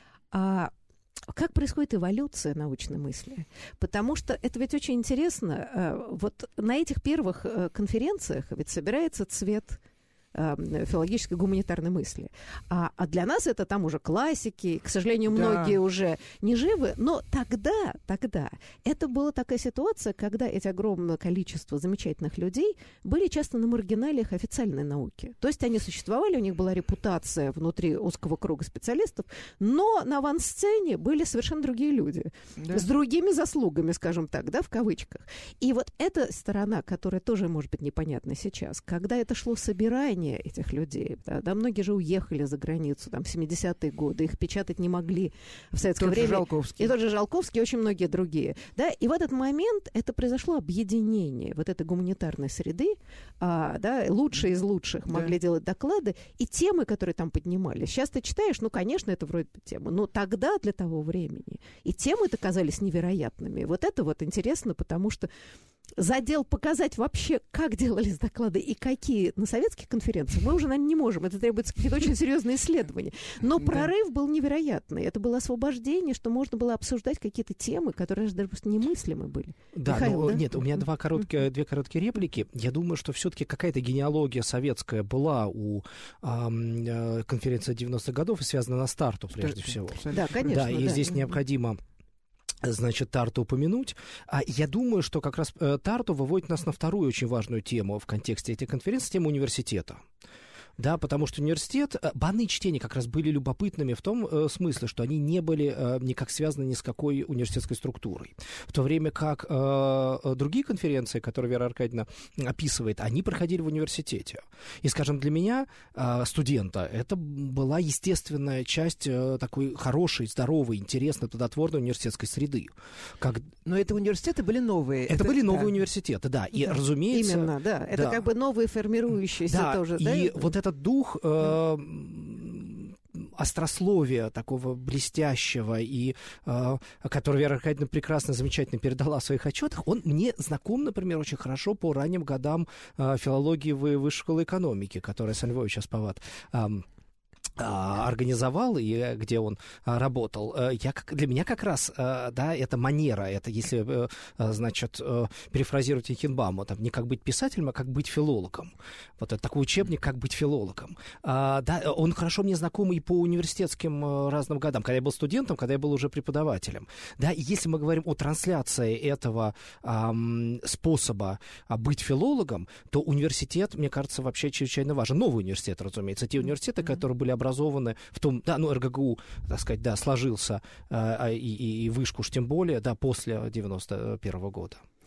а, как происходит эволюция научной мысли? Потому что это ведь очень интересно. э, Вот на этих первых э, конференциях ведь собирается цвет филологической гуманитарной мысли. А, а для нас это там уже классики, к сожалению, Да. многие уже не живы, но тогда, тогда это была такая ситуация, когда эти огромное количество замечательных людей были часто на маргиналиях официальной науки. То есть они существовали, у них была репутация внутри узкого круга специалистов, но на авансцене были совершенно другие люди Да. с другими заслугами, скажем так, да, в кавычках. И вот эта сторона, которая тоже может быть непонятна сейчас, когда это шло собирание этих людей, да, да, многие же уехали за границу, там, в 70-е годы, их печатать не могли в советское Тот же время. Жалковский. И тот же Жалковский, и очень многие другие. Да? И в этот момент это произошло объединение вот этой гуманитарной среды. А, да, лучшие из лучших могли делать доклады. И темы, которые там поднимались. Сейчас ты читаешь, ну, конечно, это вроде бы тема. Но тогда, для того времени, и темы-то казались невероятными. Вот это вот интересно, потому что задел показать вообще, как делались доклады и какие на советских конференциях, мы уже, наверное, не можем. Это требуется какие-то очень серьезные исследования. Но Да. прорыв был невероятный. Это было освобождение, что можно было обсуждать какие-то темы, которые даже просто немыслимы были. Да, Михаил, но да? нет, у меня два короткие, две короткие реплики. Я думаю, что все-таки какая-то генеалогия советская была у э, конференции 90-х годов и связана на старту, прежде Что- всего. абсолютно Да, конечно. да, и здесь Мгм. необходимо значит, Тарту упомянуть. А я думаю, что как раз э, Тарту выводит нас на вторую очень важную тему в контексте этой конференции, тему университета. Да, потому что университет, э, банные чтения как раз были любопытными в том э, смысле, что они не были э, никак связаны ни с какой университетской структурой. В то время как другие конференции, которые Вера Аркадьевна описывает, они проходили в университете. И, скажем, для меня, студента, это была естественная часть такой хорошей, здоровой, интересной, плодотворной университетской среды. Как... Но это университеты были новые. Это, были новые да. университеты, да. И, Да, разумеется... Именно, да. Это да. как бы новые формирующиеся Да, тоже, и да? вот этот дух э, острословия такого блестящего, и э, который Вера Аркадьевна прекрасно, замечательно передала в своих отчетах, он мне знаком, например, очень хорошо по ранним годам э, филологии Высшей школы экономики, которая Сан Львович Аспават а, организовал и э, где он а, работал, э, я для меня как раз, э, да, это манера, это если, значит, перефразировать Хинбаума, там, не как быть писателем, а как быть филологом. Вот это такой учебник, как быть филологом. А, да, он хорошо мне знаком и по университетским разным годам, когда я был студентом, когда я был уже преподавателем. Да, и если мы говорим о трансляции этого ам, способа а, быть филологом, то университет, мне кажется, вообще чрезвычайно важен. Новый университет, разумеется, те университеты, которые были образованы в том, да, ну, РГГУ, так сказать, да, сложился, а, и, и, и вышку уж тем более, да, после 91 -го года.